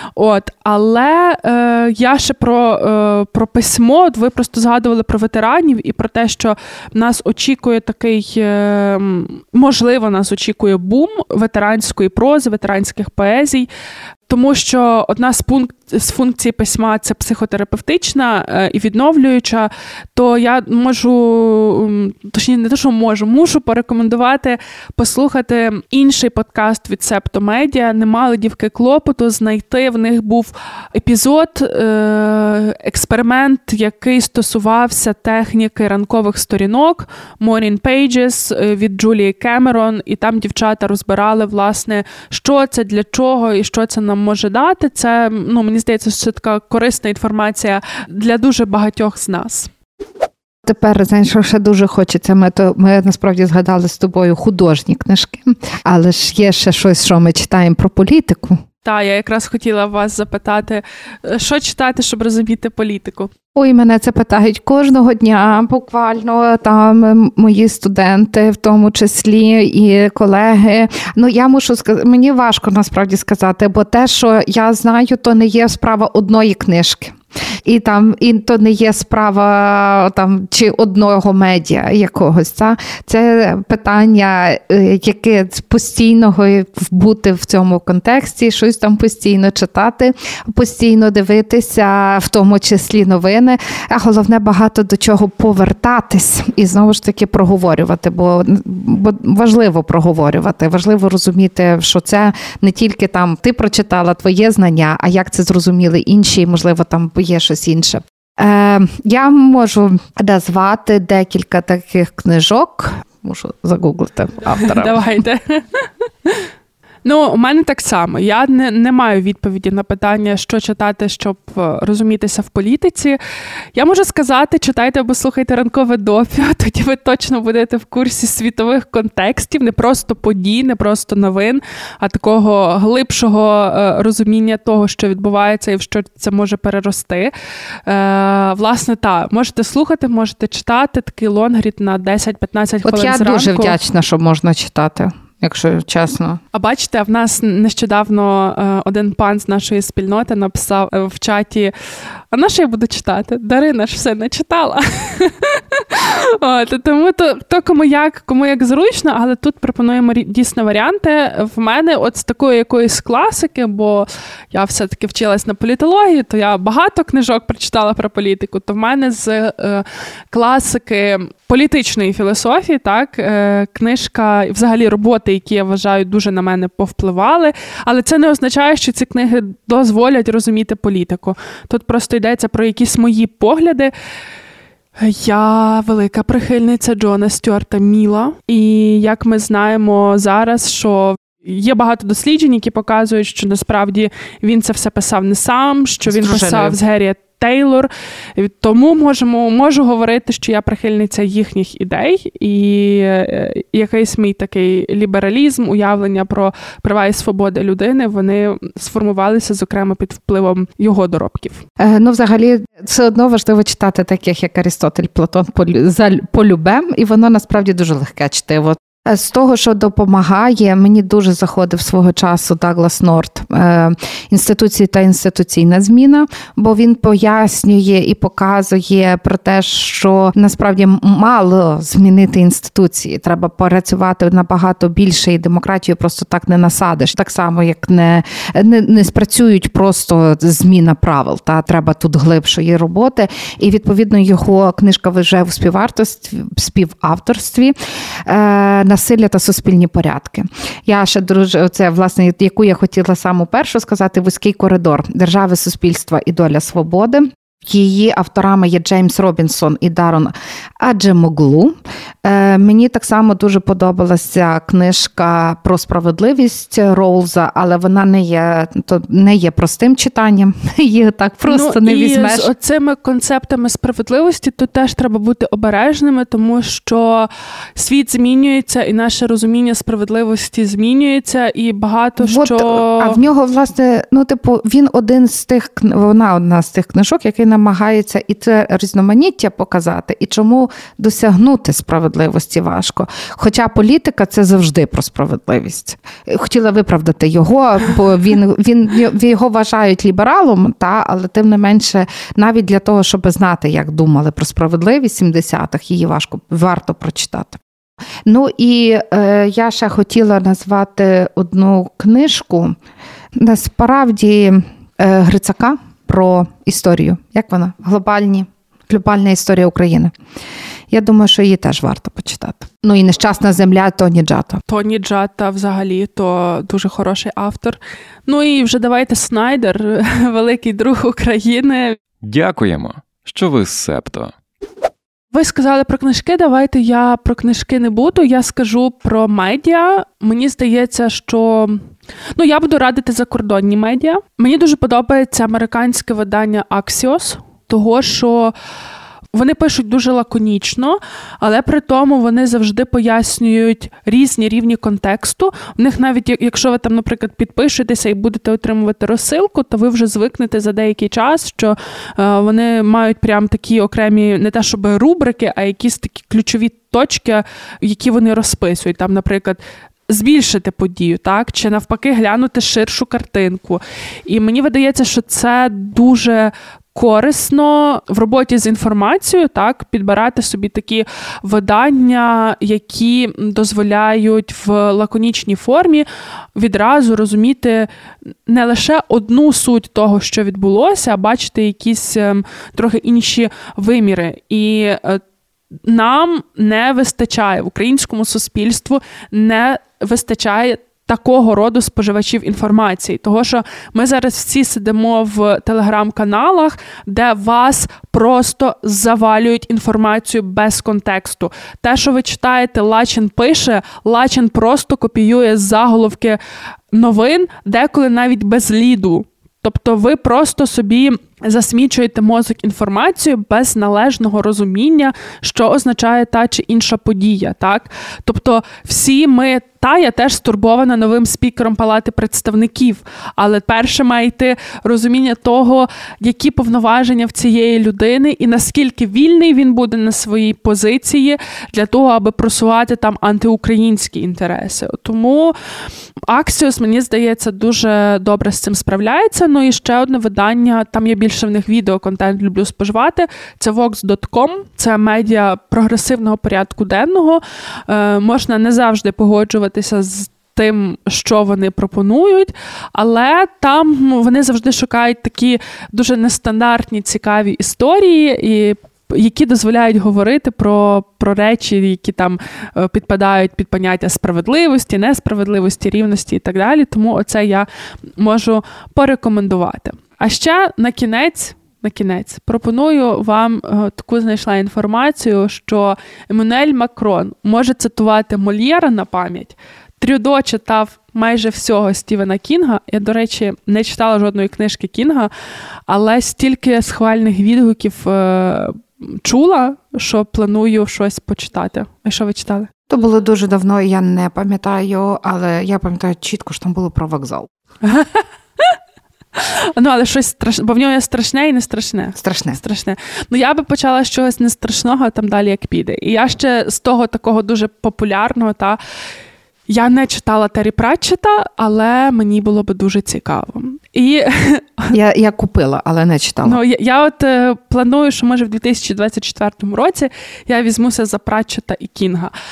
От, Але е, я ще про. Е, про письмо. От ви просто згадували про ветеранів і про те, що нас очікує такий, е, можливо, нас очікує бум ветеранської прози, ветеранських поезій. Тому що одна з пункт з функцій письма це психотерапевтична е, і відновлююча, то я можу, точніше, не те, що можу, мушу порекомендувати послухати інший подкаст від Септомедіа Немали дівки клопоту. Знайти в них був епізод, е, експеримент, який стосувався техніки ранкових сторінок Morning Pages е, від Джулії Кемерон, і там дівчата розбирали, власне, що це для чого і що це нам може дати. Це ну мені здається, що така корисна інформація для дуже багатьох з нас. Тепер знаєш, що ще дуже хочеться. Ми то ми насправді згадали з тобою художні книжки, але ж є ще щось, що ми читаємо про політику. Так, я якраз хотіла вас запитати, що читати, щоб розуміти політику. Ой, мене це питають кожного дня, буквально там мої студенти, в тому числі і колеги. Ну я мушу сказати, мені важко насправді сказати, бо те, що я знаю, то не є справа одної книжки. І там і то не є справа там чи одного медіа якогось. Та? Це питання, е, яке постійного бути в цьому контексті, щось там постійно читати, постійно дивитися, в тому числі новини. А головне багато до чого повертатись і знову ж таки проговорювати, бо, бо важливо проговорювати, важливо розуміти, що це не тільки там ти прочитала твоє знання, а як це зрозуміли інші, можливо, там є щось інше. Е, Я можу назвати декілька таких книжок. Мушу загуглити автора. Давайте. Ну, у мене так само. Я не не маю відповіді на питання, що читати, щоб е, розумітися в політиці. Я можу сказати, читайте або слухайте ранкове допіо, тоді ви точно будете в курсі світових контекстів, не просто подій, не просто новин, а такого глибшого е, розуміння того, що відбувається і в що це може перерости. Е, Власне, так, можете слухати, можете читати такий лонгрід на 10-15 хвилин. От я зранку. дуже вдячна, що можна читати якщо чесно. А бачите, в нас нещодавно е, один пан з нашої спільноти написав е, в чаті: а на що я буду читати? Дарина ж все не читала. От, Тому то, то кому як, кому як зручно, але тут пропонуємо дійсно варіанти. В мене от з такої якоїсь класики, бо я все-таки вчилась на політології, то я багато книжок прочитала про політику. То в мене з е, класики політичної філософії, так, е, книжка, взагалі роботи, які я вважаю, дуже на мене повпливали. Але це не означає, що ці книги дозволять розуміти політику. Тут просто йдеться про якісь мої погляди. Я велика прихильниця Джона Стюарта Міла, і як ми знаємо зараз, що є багато досліджень, які показують, що насправді він це все писав не сам, що він писав з Геррі Тейлор. Тому можемо можу говорити, що я прихильниця їхніх ідей, і е, якийсь мій такий лібералізм, уявлення про права і свободи людини вони сформувалися, зокрема, під впливом його доробків. Е, ну, взагалі, все одно важливо читати таких, як Аристотель, Платон полюбем, і воно насправді дуже легке чтиво. Е, з того, що допомагає, мені дуже заходив свого часу Даглас Норт е, інституції та інституційна зміна, бо він пояснює і показує про те, що насправді мало змінити інституції. Треба працювати набагато більше, і демократію просто так не насадиш. Так само, як не не, не спрацюють просто зміна правил. Та треба тут глибшої роботи. І відповідно його книжка вже в співавторстві співавторстві. Насилля та суспільні порядки. Я ще дуже це власне, яку я хотіла саму першу сказати: вузький коридор держави, суспільства і доля свободи. Її авторами є Джеймс Робінсон і Дарон Аджемоглу. Е, Мені так само дуже подобалася книжка про справедливість Роуза, але вона не є то не є простим читанням. Її так просто ну, не і візьмеш. З оцими концептами справедливості тут теж треба бути обережними, тому що світ змінюється, і наше розуміння справедливості змінюється, і багато От, що а в нього власне, ну типу, він один з тих вона одна з тих книжок, який намагається і це різноманіття показати, і чому досягнути справедливості важко. Хоча політика це завжди про справедливість. Хотіла виправдати його, бо він він його вважають лібералом, та але тим не менше, навіть для того, щоб знати, як думали про справедливість 70-х, її важко варто прочитати. Ну і е, я ще хотіла назвати одну книжку насправді е, Грицака про історію. Як вона? Глобальні, глобальна історія України. Я думаю, що її теж варто почитати. Ну і нещасна земля Тоні Джата. Тоні Джата взагалі то дуже хороший автор. Ну і вже давайте Снайдер, великий друг України. Дякуємо, що ви з септо. Ви сказали про книжки. Давайте я про книжки не буду. Я скажу про медіа. Мені здається, що ну я буду радити закордонні медіа. Мені дуже подобається американське видання Axios, того що. Вони пишуть дуже лаконічно, але при тому вони завжди пояснюють різні рівні контексту. У них навіть якщо ви там, наприклад, підпишетеся і будете отримувати розсилку, то ви вже звикнете за деякий час, що е, вони мають прям такі окремі, не те, щоб рубрики, а якісь такі ключові точки, які вони розписують. Там, наприклад. Збільшити подію, так чи навпаки глянути ширшу картинку. І мені видається, що це дуже корисно в роботі з інформацією, так, підбирати собі такі видання, які дозволяють в лаконічній формі відразу розуміти не лише одну суть того, що відбулося, а бачити якісь ем, трохи інші виміри. І е, нам не вистачає в українському суспільству, не вистачає такого роду споживачів інформації. Того, що ми зараз всі сидимо в телеграм-каналах, де вас просто завалюють інформацію без контексту. Те, що ви читаєте, Лачин пише, Лачин просто копіює заголовки новин, деколи навіть без ліду. Тобто ви просто собі засмічуєте мозок інформацією без належного розуміння, що означає та чи інша подія. Так? Тобто, всі ми та я теж стурбована новим спікером Палати представників. Але перше має йти розуміння того, які повноваження в цієї людини, і наскільки вільний він буде на своїй позиції для того, аби просувати там антиукраїнські інтереси. Тому Аксіос, мені здається, дуже добре з цим справляється. Ну і ще одне видання. Там є більше в них відеоконтент люблю споживати. Це Vox.com, це медіа прогресивного порядку денного. Е, Можна не завжди погоджуватися з тим, що вони пропонують, але там вони завжди шукають такі дуже нестандартні цікаві історії і. Які дозволяють говорити про про речі, які там е, підпадають під поняття справедливості, несправедливості, рівності і так далі. Тому оце я можу порекомендувати. А ще на кінець на кінець пропоную вам е, таку знайшла інформацію, що Еммануель Макрон може цитувати Мольєра на пам'ять. Трюдо читав майже всього Стівена Кінга. Я, до речі, не читала жодної книжки Кінга, але стільки схвальних відгуків е, чула, що планую щось почитати. А що ви читали? То було дуже давно, я не пам'ятаю, але я пам'ятаю чітко, що там було про вокзал. Ну, але щось страшне, бо в нього є страшне і не страшне. Страшне. Страшне. Ну, я би почала з чогось не страшного, а там далі як піде. І я ще з того такого дуже популярного, та я не читала Террі Пратчета, але мені було би дуже цікаво. І Я я купила, але не читала. Ну, Я я от е, планую, що може в 2024 році я візьмуся за Пратчета і Кінга.